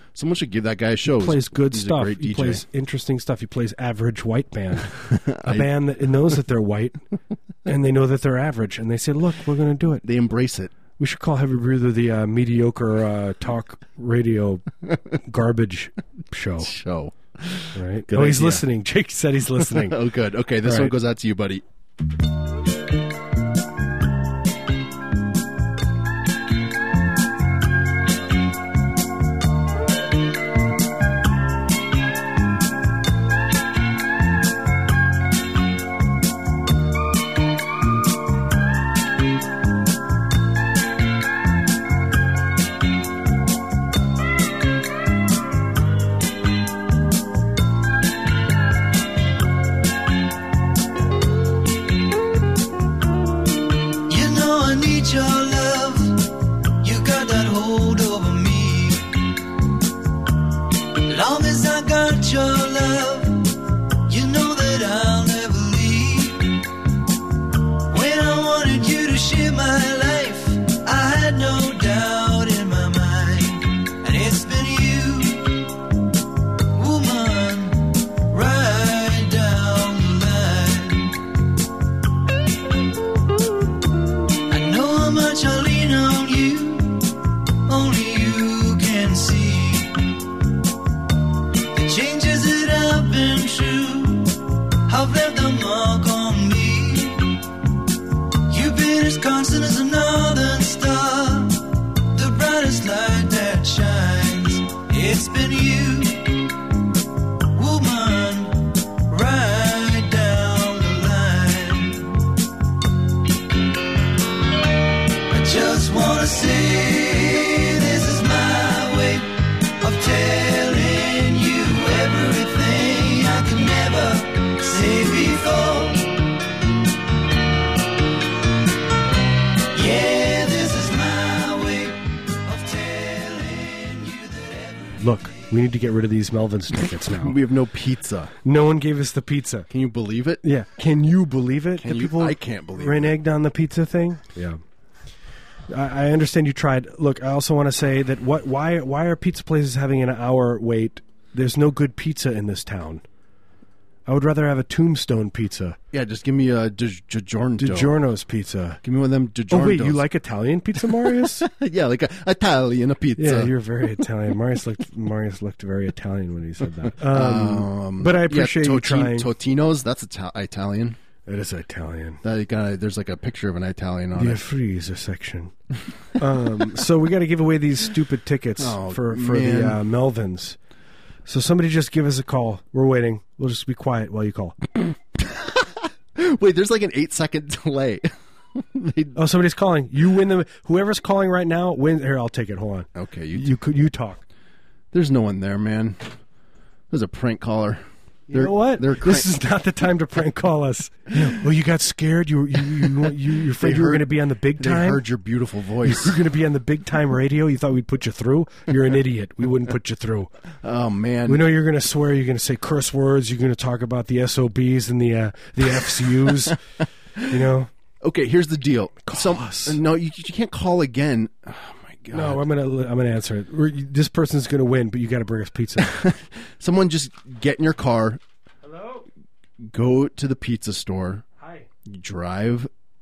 Someone should give that guy a show. He plays good He's A stuff. great He DJ. plays interesting stuff. He plays average white band, a I- band that knows that they're white and they know that they're average, and they say, "Look, we're going to do it. They embrace it. We should call Heavy Breather the uh, mediocre uh, talk radio garbage show." Show. Right? Good oh, he's idea. listening. Jake said he's listening. Oh, good. Okay, this All one right. goes out to you, buddy. You know I need your love. You got that hold over me. Long as I got your love, you know that I'll never leave. When I wanted you to share my life, I had no doubt in my mind. And it's been you, woman, right down the line. I know how much I lean on you, only you can see the changes that I've been through have left a mark on me. You've been as constant as a northern star, the brightest light that shines. It's been you, woman, right down the line. I just wanna say this is my way of telling you everything I could never say before. Yeah, this is my way of telling you that every Look, We need to get rid of these Melvin's tickets now. We have no pizza. no one gave us the pizza. Can you believe it? Yeah. Can you believe it? Can that you- people I can't believe it. reneged on the pizza thing. Yeah. I, I understand you tried. Look, I also want to say that what why why are pizza places having an hour wait? There's no good pizza in this town. I would rather have a Tombstone pizza, Yeah, just give me a di- DiGiorno. DiGiorno's pizza. Give me one of them DiGiorno. Oh wait, you like Italian pizza, Marius? yeah, like a Italian pizza. yeah, you're very Italian. Marius looked Marius looked very Italian when he said that. Um, But I appreciate yeah, you Totin- trying. Totino's. That's Ita- Italian. it is Italian. That guy, there's like a picture of an Italian on The it. freezer section. um, so we got to give away these stupid tickets Oh, for for man. the uh, Melvins. So somebody just give us a call. We're waiting. We'll just be quiet while you call. Wait, there's like an eight second delay. They- Oh, somebody's calling. You win the whoever's calling right now wins. Here, I'll take it. Hold on. okay, you, You could you talk. there's no one there, man. There's a prank caller. You know what? They're this is not the time to prank call us. Oh, you got scared. You you you you, you afraid you were heard- going to be on the big They time. heard your beautiful you voice. were going to be on the big time radio. You thought we'd put you through. You're an idiot. We wouldn't put you through. oh man, We know you're going to swear. You're going to say curse words. You're going to talk about the SOBs and the uh, the FCUs. you know. Okay, here's the deal. Call us. No, you, you can't call again. Oh my god. No, I'm gonna I'm gonna answer it. We're, you- this person's gonna win, but you got to bring us pizza. Someone just get in your car. Hello. Go to the pizza store. Hi. Drive